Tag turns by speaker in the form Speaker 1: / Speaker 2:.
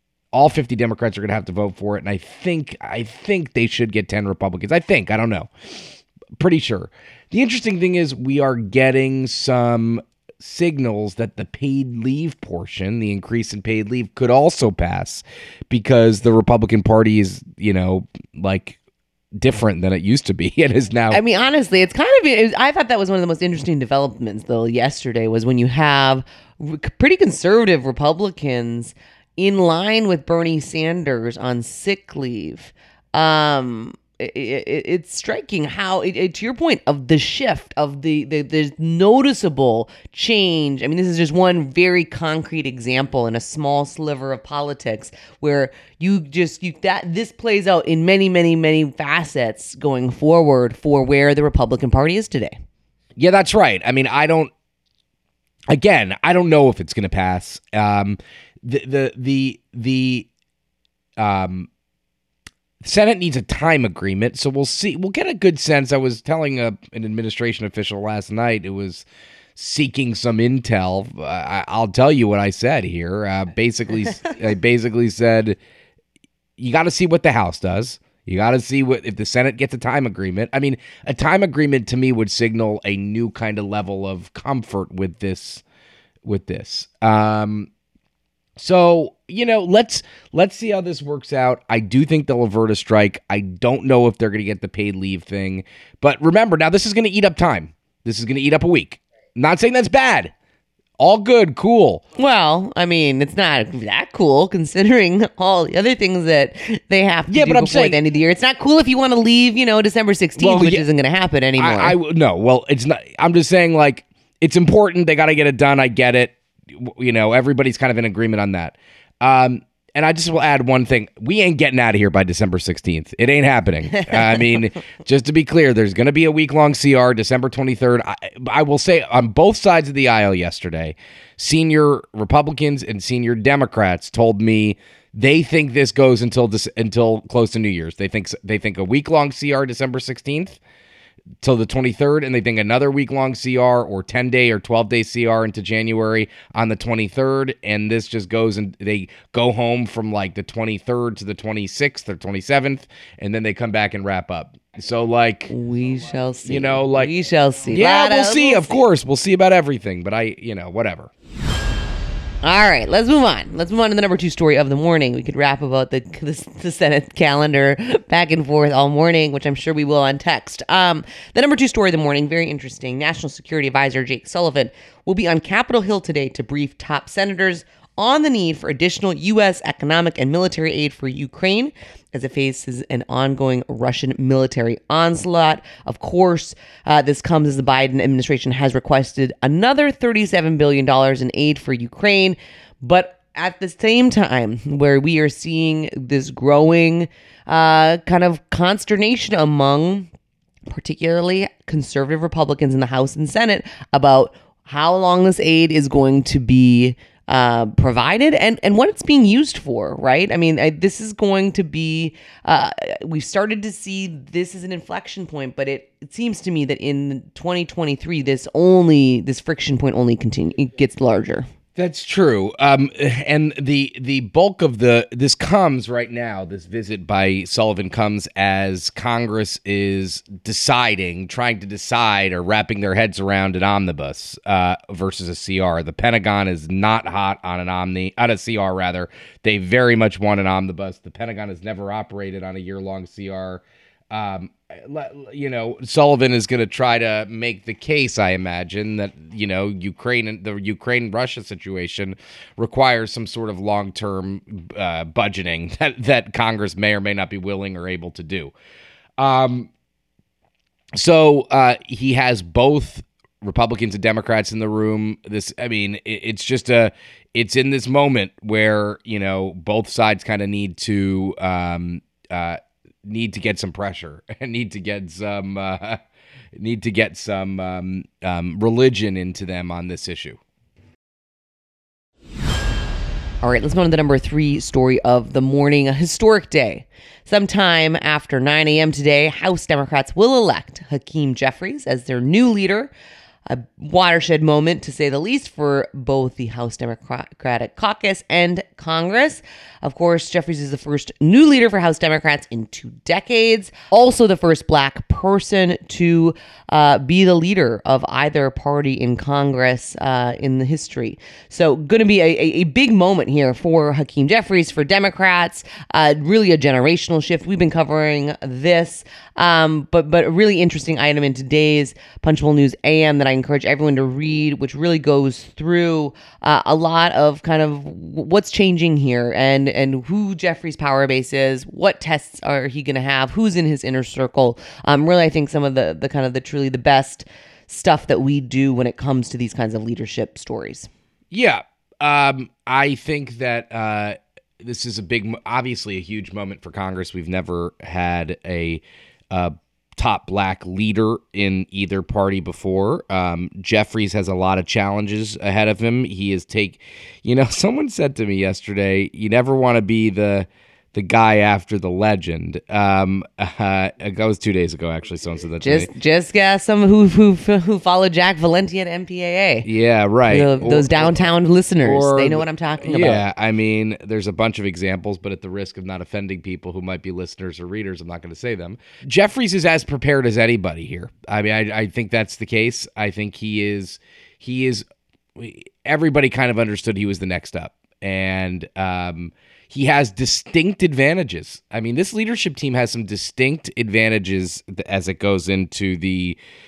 Speaker 1: All 50 Democrats are going to have to vote for it, and I think I think they should get 10 Republicans. I think I don't know, pretty sure. The interesting thing is we are getting some signals that the paid leave portion, the increase in paid leave, could also pass because the Republican Party is, you know, like different than it used to be. It is now.
Speaker 2: I mean, honestly, it's kind of. It I thought that was one of the most interesting developments, though. Yesterday was when you have pretty conservative Republicans in line with Bernie Sanders on sick leave. Um, it, it, it's striking how it, to your point of the shift of the, the there's noticeable change i mean this is just one very concrete example in a small sliver of politics where you just you that this plays out in many many many facets going forward for where the republican party is today
Speaker 1: yeah that's right i mean i don't again, I don't know if it's going to pass. Um, the the the the um, Senate needs a time agreement, so we'll see. We'll get a good sense. I was telling a, an administration official last night. It was seeking some intel. Uh, I, will tell you what I said here. Uh, basically, I basically said you got to see what the House does. You got to see what if the Senate gets a time agreement. I mean, a time agreement to me would signal a new kind of level of comfort with this. With this, um, so you know, let's let's see how this works out. I do think they'll avert a strike. I don't know if they're going to get the paid leave thing, but remember, now this is going to eat up time. This is going to eat up a week. not saying that's bad all good, cool.
Speaker 2: Well, I mean, it's not that cool considering all the other things that they have to yeah, do but I'm before saying, the end of the year. It's not cool if you want to leave, you know, December 16th, well, which yeah, isn't going to happen anymore.
Speaker 1: I, I no, well, it's not. I'm just saying, like, it's important. They got to get it done. I get it. You know, everybody's kind of in agreement on that. Um, and I just will add one thing. We ain't getting out of here by December 16th. It ain't happening. I mean, just to be clear, there's going to be a week long CR December 23rd. I, I, will say on both sides of the aisle yesterday, senior Republicans and senior Democrats told me they think this goes until this, until close to New Year's. They think they think a week long CR December 16th till the 23rd and they think another week long CR or 10 day or 12 day CR into January on the 23rd and this just goes and they go home from like the 23rd to the 26th or 27th and then they come back and wrap up. So like
Speaker 2: we shall see.
Speaker 1: You know like
Speaker 2: we shall see.
Speaker 1: Yeah, we'll see. We'll of see. course, we'll see about everything, but I, you know, whatever.
Speaker 2: All right, let's move on. Let's move on to the number two story of the morning. We could rap about the the, the Senate calendar back and forth all morning, which I'm sure we will on text. Um, the number two story of the morning, very interesting. National Security Advisor Jake Sullivan will be on Capitol Hill today to brief top senators on the need for additional U.S. economic and military aid for Ukraine as it faces an ongoing Russian military onslaught. Of course, uh, this comes as the Biden administration has requested another $37 billion in aid for Ukraine. But at the same time, where we are seeing this growing uh, kind of consternation among particularly conservative Republicans in the House and Senate about how long this aid is going to be uh, provided and, and what it's being used for, right? I mean, I, this is going to be, uh, we've started to see this is an inflection point, but it, it seems to me that in 2023, this only, this friction point only continue, it gets larger.
Speaker 1: That's true. Um, and the the bulk of the this comes right now. This visit by Sullivan comes as Congress is deciding, trying to decide, or wrapping their heads around an omnibus uh, versus a CR. The Pentagon is not hot on an omni on a CR. Rather, they very much want an omnibus. The Pentagon has never operated on a year long CR. Um, you know, Sullivan is going to try to make the case, I imagine, that, you know, Ukraine, and the Ukraine Russia situation requires some sort of long term uh, budgeting that, that Congress may or may not be willing or able to do. Um, so uh, he has both Republicans and Democrats in the room. This, I mean, it, it's just a, it's in this moment where, you know, both sides kind of need to, um, uh, need to get some pressure and need to get some uh, need to get some um, um, religion into them on this issue.
Speaker 2: All right, let's go to the number three story of the morning. A historic day. Sometime after 9 a.m. today, House Democrats will elect Hakeem Jeffries as their new leader a watershed moment, to say the least, for both the House Democratic Caucus and Congress. Of course, Jeffries is the first new leader for House Democrats in two decades, also the first black person to uh, be the leader of either party in Congress uh, in the history. So, going to be a, a, big moment here for Hakeem Jeffries, for Democrats, uh, really a generational shift. We've been covering this, um, but, but a really interesting item in today's Punchbowl News AM that I encourage everyone to read, which really goes through uh, a lot of kind of what's changing here and and who Jeffries' power base is, what tests are he going to have, who's in his inner circle. Um, really, I think some of the the kind of the truly the best stuff that we do when it comes to these kinds of leadership stories.
Speaker 1: Yeah, um, I think that. Uh, this is a big, obviously a huge moment for Congress. We've never had a uh, top black leader in either party before. Um, Jeffries has a lot of challenges ahead of him. He is take, you know, someone said to me yesterday, you never want to be the the guy after the legend. Um, uh, it was two days ago actually. Someone said that.
Speaker 2: Just
Speaker 1: to me.
Speaker 2: just got some who who who followed Jack Valenti at MPAA.
Speaker 1: Yeah, right.
Speaker 2: Those
Speaker 1: Or-
Speaker 2: downtown listeners,
Speaker 1: or
Speaker 2: they know what I'm talking about.
Speaker 1: Yeah, I mean, there's a bunch of examples, but at the risk of not offending people who might be listeners or readers, I'm not going to say them. Jeffries is as prepared as anybody here. I mean, I, I think that's the case. I think he is. He is. Everybody kind of understood he was the next up, and um, he has distinct advantages. I mean, this leadership team has some distinct advantages as it goes into the